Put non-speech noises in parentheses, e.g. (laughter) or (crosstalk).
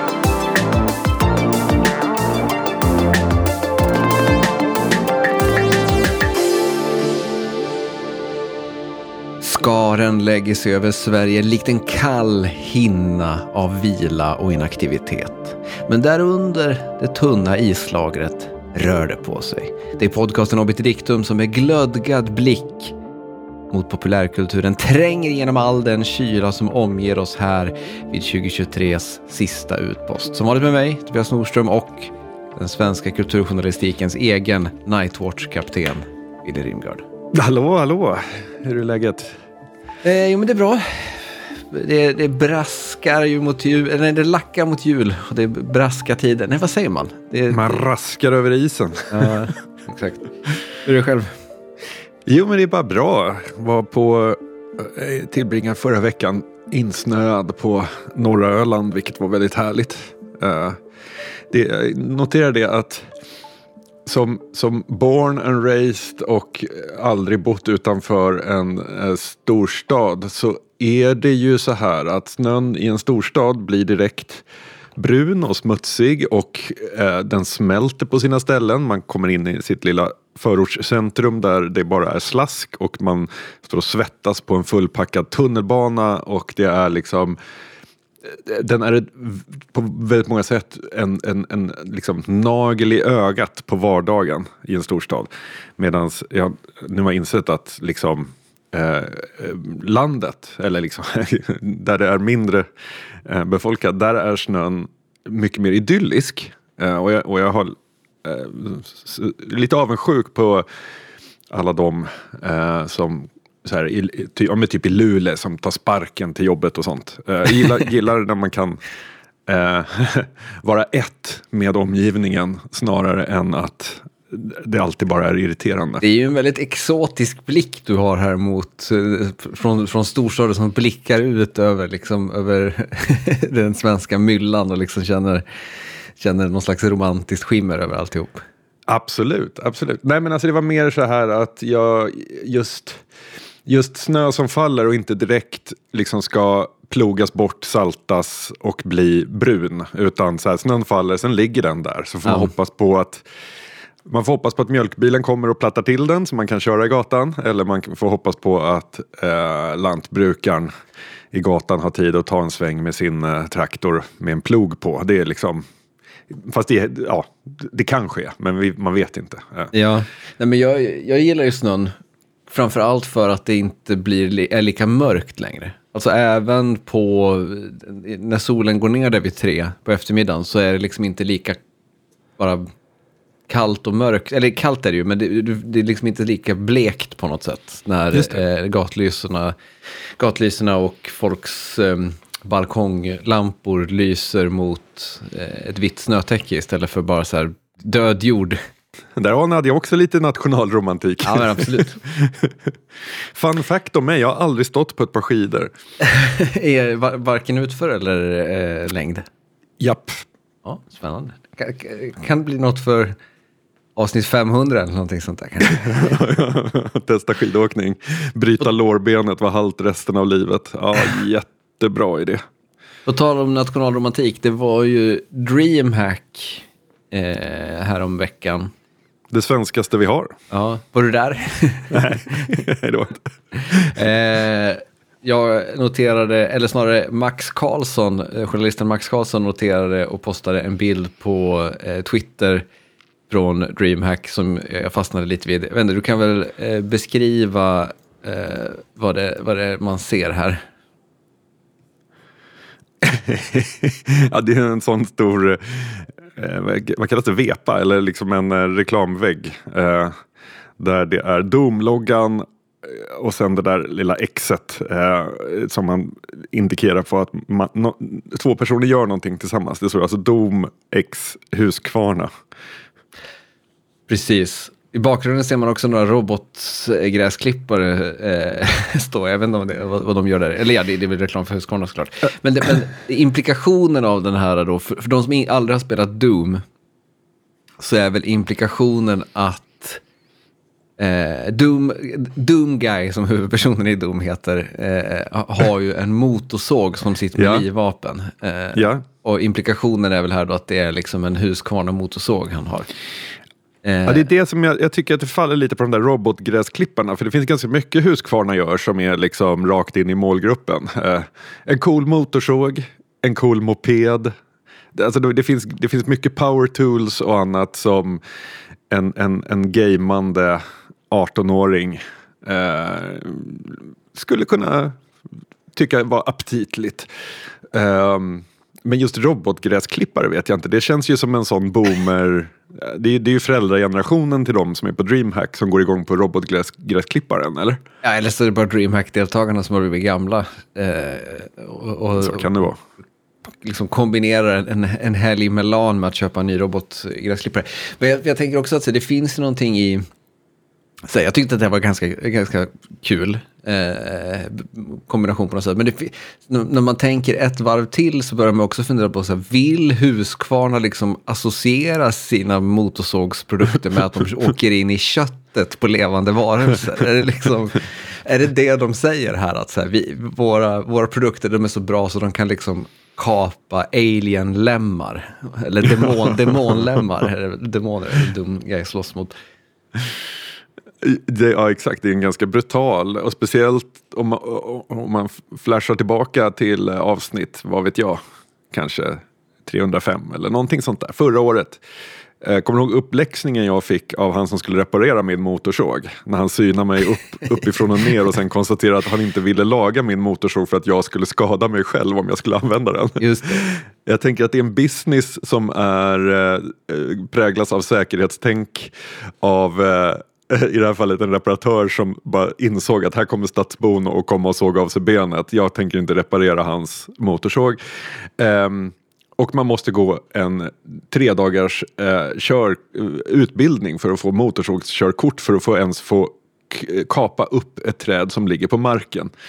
Våren lägger sig över Sverige likt en kall hinna av vila och inaktivitet. Men därunder det tunna islagret rör det på sig. Det är podcasten Obiterdictum som med glödgad blick mot populärkulturen tränger igenom all den kyla som omger oss här vid 2023s sista utpost. Som vanligt med mig, Tobias Nordström och den svenska kulturjournalistikens egen Nightwatch-kapten, Wille Rimgard. Hallå, hallå! Hur är läget? Eh, jo, men det är bra. Det, det braskar ju mot jul, eller det lackar mot jul och det är braska tider. Nej, vad säger man? Det, Man raskar över isen. (laughs) ja, exakt. Hur är det själv? Jo, men det är bara bra. Var på, eh, tillbringade förra veckan insnöad på norra Öland, vilket var väldigt härligt. Eh, det, jag noterade det att som, som born and raised och aldrig bott utanför en eh, storstad så är det ju så här att snön i en storstad blir direkt brun och smutsig och eh, den smälter på sina ställen. Man kommer in i sitt lilla förortscentrum där det bara är slask och man står och svettas på en fullpackad tunnelbana och det är liksom den är på väldigt många sätt en, en, en liksom nagel i ögat på vardagen i en storstad. Medan jag nu har insett att liksom eh, landet, eller liksom (laughs) där det är mindre eh, befolkat, där är snön mycket mer idyllisk. Eh, och, jag, och jag har eh, lite avundsjuk på alla de eh, som så här, i, ty, ja, typ i Luleå som tar sparken till jobbet och sånt. Eh, jag gillar, (laughs) gillar när man kan eh, (laughs) vara ett med omgivningen snarare än att det alltid bara är irriterande. Det är ju en väldigt exotisk blick du har här mot, eh, från, från storstaden som blickar ut över, liksom, över (laughs) den svenska myllan och liksom känner, känner någon slags romantiskt skimmer över alltihop. Absolut, absolut. Nej men alltså det var mer så här att jag just, just snö som faller och inte direkt liksom ska plogas bort, saltas och bli brun. Utan så här, snön faller, sen ligger den där. Så får man Ja. hoppas på att man får hoppas på att mjölkbilen kommer och plattar till den så man kan köra i gatan. Eller man får hoppas på att eh, lantbrukaren i gatan har tid att ta en sväng med sin eh, traktor med en plog på. Det är liksom Fast det, ja, det kan ske, men vi, man vet inte. Ja. Ja, Nej, men jag, jag gillar ju snön framför allt för att det inte blir, li- är lika mörkt längre. Alltså även på, när solen går ner där vid tre på eftermiddagen så är det liksom inte lika bara kallt och mörkt. Eller kallt är det ju, men det, det det är liksom inte lika blekt på något sätt. När eh, gatlyserna, gatlyserna och folks eh, balkonglampor lyser mot eh, ett vitt snötäcke istället för bara så här död jord. Där anade jag också lite nationalromantik. Ja, men absolut. (laughs) Fun fact om mig, jag har aldrig stått på ett par skidor. (laughs) är var, varken utför eller eh, längd? Japp. Ja, spännande. Kan, kan det bli något för avsnitt 500 eller någonting sånt där kanske? (laughs) Testa skidåkning. Bryta lårbenet, vara halt resten av livet. Ja, jättebra idé. På tal om nationalromantik, det var ju DreamHack eh, härom veckan. Det svenskaste vi har. Ja, var du där? (laughs) Nej, det var inte. Eh, jag noterade, eller snarare Max Karlsson, eh, journalisten Max Karlsson noterade och postade en bild på eh, Twitter från DreamHack som jag fastnade lite vid. Inte, du kan väl eh, beskriva eh, vad, det, vad det man ser här? (laughs) ja, det är en sån stor, eh, vad kallas det, vepa eller liksom en eh, reklamvägg. Eh, där det är Doom-loggan eh, och sen det där lilla exet eh, som man indikerar på att man, no, två personer gör någonting tillsammans. Det står alltså Doom X Huskvarna. Precis. I bakgrunden ser man också några robotgräsklippare eh, (laughs) stå. Jag vet inte om det, vad, vad de gör där. Eller ja, det, det är väl reklam för Husqvarna såklart. Men, det, men implikationen av den här då, för, för de som aldrig har spelat Doom, så är väl implikationen att Eh, Doom, Doom Guy, som huvudpersonen i Doom heter, eh, har ju en motorsåg som sitt mejervapen. Ja. Eh, ja. Och implikationen är väl här då att det är liksom en Husqvarna motorsåg han har. Eh, ja, det är det som jag, jag, tycker att det faller lite på de där robotgräsklipparna. För det finns ganska mycket Husqvarna gör som är liksom rakt in i målgruppen. Eh, en cool motorsåg, en cool moped. Alltså det, finns, det finns mycket power tools och annat som en, en, en gamande 18-åring eh, skulle kunna tycka var aptitligt. Um, men just robotgräsklippare vet jag inte. Det känns ju som en sån boomer. Det är, det är ju föräldragenerationen till de som är på DreamHack som går igång på robotgräsklipparen, eller? Ja, eller så är det bara DreamHack-deltagarna som har blivit gamla. Eh, och, och, så kan det vara. Liksom kombinerar en, en helg med LAN med att köpa en ny robotgräsklippare. Men jag, jag tänker också att det finns någonting i så jag tyckte att det var ganska, ganska kul eh, kombination på något sätt. Men det, när man tänker ett varv till så börjar man också fundera på, så här, vill Husqvarna liksom associera sina motorsågsprodukter med att de (laughs) åker in i köttet på levande varelser? är, det liksom, är det det de säger här? Att så här, vi, våra, våra produkter de är så bra så de kan liksom kapa alien-lemmar. Eller demon, (laughs) demonlemmar. Demoner dum grej slåss mot. Det, ja exakt, det är en ganska brutal och speciellt om man, om man flashar tillbaka till avsnitt, vad vet jag, kanske 305 eller någonting sånt där, förra året. Eh, kommer du ihåg uppläxningen jag fick av han som skulle reparera min motorsåg? När han synade mig upp, (laughs) uppifrån och ner och sen konstaterade att han inte ville laga min motorsåg för att jag skulle skada mig själv om jag skulle använda den. Just det. (laughs) Jag tänker att det är en business som är, eh, präglas av säkerhetstänk, av eh, (laughs) i det här fallet en reparatör som bara insåg att här kommer stadsbon och kom och såg av sig benet. Jag tänker inte reparera hans motorsåg. Um, och man måste gå en tre dagars eh, kör, eh, utbildning för att få motorsågskörkort för att få ens få kapa upp ett träd som ligger på marken.